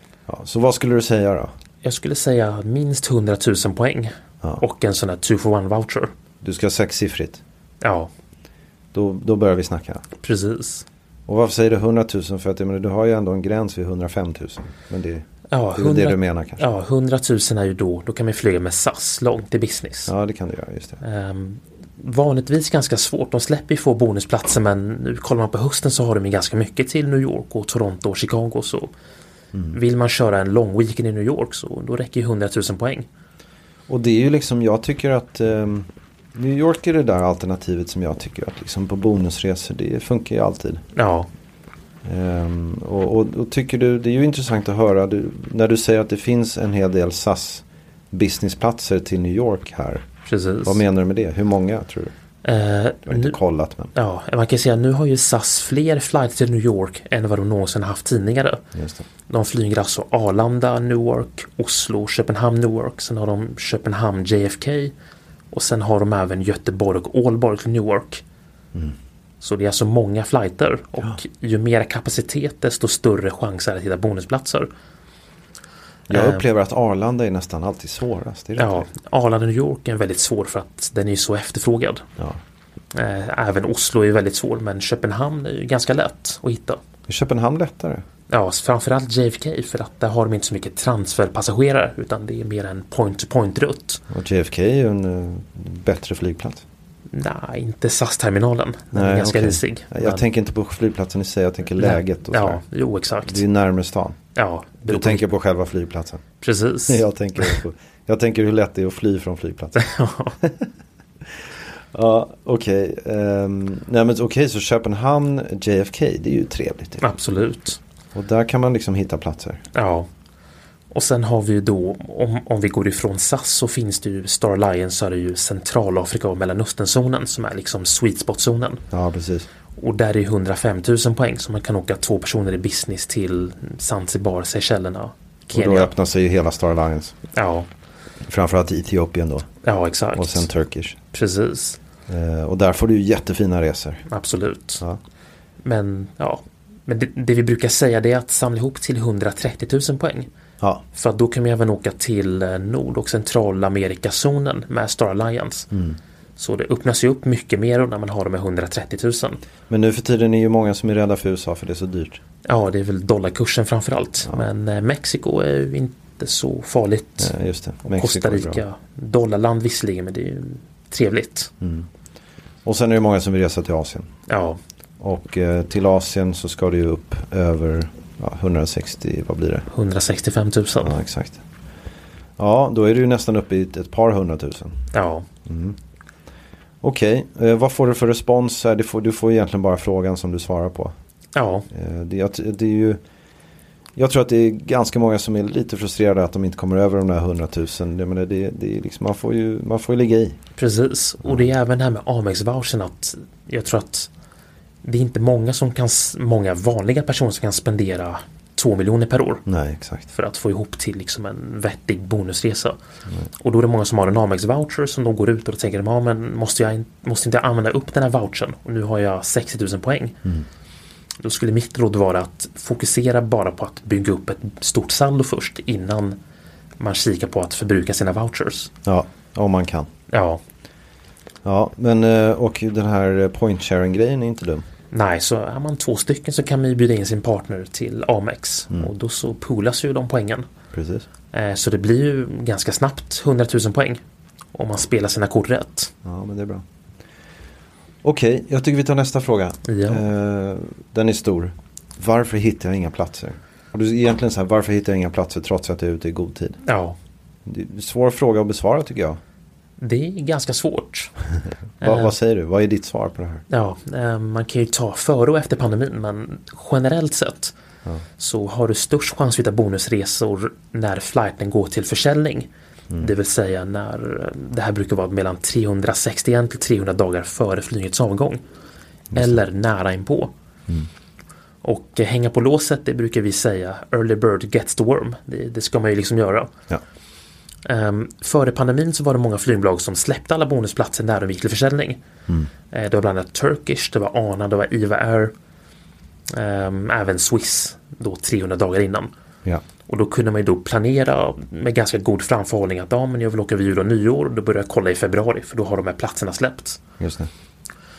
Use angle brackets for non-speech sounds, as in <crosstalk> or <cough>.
Ja, så vad skulle du säga då? Jag skulle säga minst 100 000 poäng. Ja. Och en sån här 2 for 1 voucher. Du ska ha sexsiffrigt. Ja, Då, då börjar vi snacka. precis. Och varför säger du 100 000? För att jag menar, du har ju ändå en gräns vid 105 000. Men det, Ja, det är väl det du menar kanske? Ja, 100 000 är ju då, då kan vi flyga med SAS långt i business. Ja, det kan du göra. Just det. Ehm, vanligtvis ganska svårt, de släpper ju få bonusplatser men nu kollar man på hösten så har de ju ganska mycket till New York och Toronto och Chicago så Mm. vill man köra en lång weekend i New York så då räcker ju 100 000 poäng. Och det är ju liksom, jag tycker att ehm, New York är det där alternativet som jag tycker att liksom på bonusresor, det funkar ju alltid. Ja, Ehm, och, och, och tycker du, det är ju intressant att höra du, när du säger att det finns en hel del SAS businessplatser till New York här. precis. Vad menar du med det? Hur många tror du? Eh, Jag har inte nu, kollat men. ja, man kan säga nu har ju SAS fler flighter till New York än vad de någonsin haft tidigare. Just det. De flyger alltså Arlanda, Newark, Oslo, Köpenhamn, Newark. Sen har de Köpenhamn, JFK. Och sen har de även Göteborg och Aalborg till Newark. Mm. Så det är alltså många flighter och ju mer kapacitet desto större chans är det att hitta bonusplatser. Jag Ehm. upplever att Arlanda är nästan alltid svårast. Det är rätt Ja, rätt. Arlanda, New York är väldigt svår för att den är ju så efterfrågad. Ja. Eh, Även Oslo är ju väldigt svår men Köpenhamn är ju ganska lätt att hitta. Är Köpenhamn lättare? Ja, framförallt JFK för att där har de inte så mycket transferpassagerare utan det är mer en point-to-point-rutt. Och JFK är ju en eh, bättre flygplats. Nej, inte SAS-terminalen. Den är ganska okej. risig. Jag Men- tänker inte på flygplatsen i sig, jag tänker läget och Ja, sådär. jo exakt. Det är närmare stan. Ja, Du beror på- tänker på själva flygplatsen. Precis. <laughs> Jag tänker, på, jag tänker hur lätt det är att fly från <laughs> flygplatsen. <laughs> ja, okej. Ehm, nej men okej, så Köpenhamn, JFK, det är ju trevligt. ju. Absolut. Och där kan man liksom hitta platser. Ja. Och sen har vi ju då, om, om vi går ifrån SAS så finns det ju Star Alliance så är det ju Centralafrika och Mellanösternzonen som är liksom sweet spot-zonen. Ja, precis. Och där är 105 000 poäng så man kan åka två personer i business till Zanzibar, Seychellerna, Och då Kenya. öppnar sig ju hela Star Alliance. Ja, Framförallt i Etiopien då. ja exakt. Och sen Turkish. Precis, Eh, och där får du ju jättefina resor. absolut. Ja. Men ja, men det, det vi brukar säga det är att samla ihop till 130 000 poäng. Ja, För att då kan vi även åka till eh, Nord och Centralamerikazonen med Star Alliance. Mm. Så det öppnas ju upp mycket mer när man har de här 130 000. men nu för tiden är ju många som är rädda för USA för det är så dyrt. Ja, det är väl dollarkursen framförallt. Men eh, Mexiko är ju inte så farligt. Eh, just det, och Costa är bra. Rica, dollarland visserligen, men det är ju trevligt. Mm. Och sen är det många som vill resa till Asien. Ja, Och eh, till Asien så ska du ju upp över ja, 160, vad blir det? 165 000. Ja, exakt. Ja, då är du ju nästan uppe i ett, ett par hundratusen. Ja, Okej, eh, vad får du för respons? här? Det får, du får egentligen bara frågan som du svarar på. ja, Eh, det, jag, det är ju, jag tror att det är ganska många som är lite frustrerade att de inte kommer över de där hundratusen. Det, men det, det är liksom, man, får ju, man får ju ligga i. precis. Och det är även det här med Amex-vouchern att jag tror att det är inte många som kan, många vanliga personer som kan spendera 2 miljoner per år. Nej, exakt. för att få ihop till liksom en vettig bonusresa. Och då är det många som har en Amex-voucher som de går ut och då tänker de, ja men måste, jag, in- måste inte jag använda upp den här vouchern och nu har jag 60 000 poäng. Då skulle mitt råd vara att fokusera bara på att bygga upp ett stort saldo först innan man kikar på att förbruka sina vouchers. Ja, om man kan. Ja, Ja, men eh, och den här eh, point sharing grejen är inte dum. nej så är man två stycken så kan man ju bjuda in sin partner till Amex och då så poolas ju de poängen. Precis. Eh, Så det blir ju ganska snabbt 100 000 poäng. Om man spelar sina kort rätt. Ja, men det är bra. Okej, jag tycker vi tar nästa fråga. Ja. Eh, den är stor. Varför hittar jag inga platser? Och du egentligen så här, varför hittar jag inga platser trots att jag är ute i god tid? Ja, Det är en svår fråga att besvara tycker jag. det är ganska svårt. Va, Eh. Vad säger du? Vad är ditt svar på det här? Ja, eh, man kan ju ta före och efter pandemin men generellt sett så har du störst chans att hitta bonusresor när flighten går till försäljning. Det vill säga när eh, det här brukar vara mellan 361 till 300 dagar före flygets avgång. Eller nära inpå. Och eh, hänga på låset det brukar vi säga early bird gets the worm. Det, det ska man ju liksom göra. Ja. Ehm, före pandemin så var det många flygbolag som släppte alla bonusplatser när de gick till försäljning. Eh, det var bland annat Turkish, det var ANA, det var IVA Air. ehm, även Swiss, då 300 dagar innan. Ja. Och då kunde man ju då planera med ganska god framförhållning att ja, men jag vill åka vid jul och nyår. Då börjar jag kolla i februari för då har de här platserna släppts. Just det.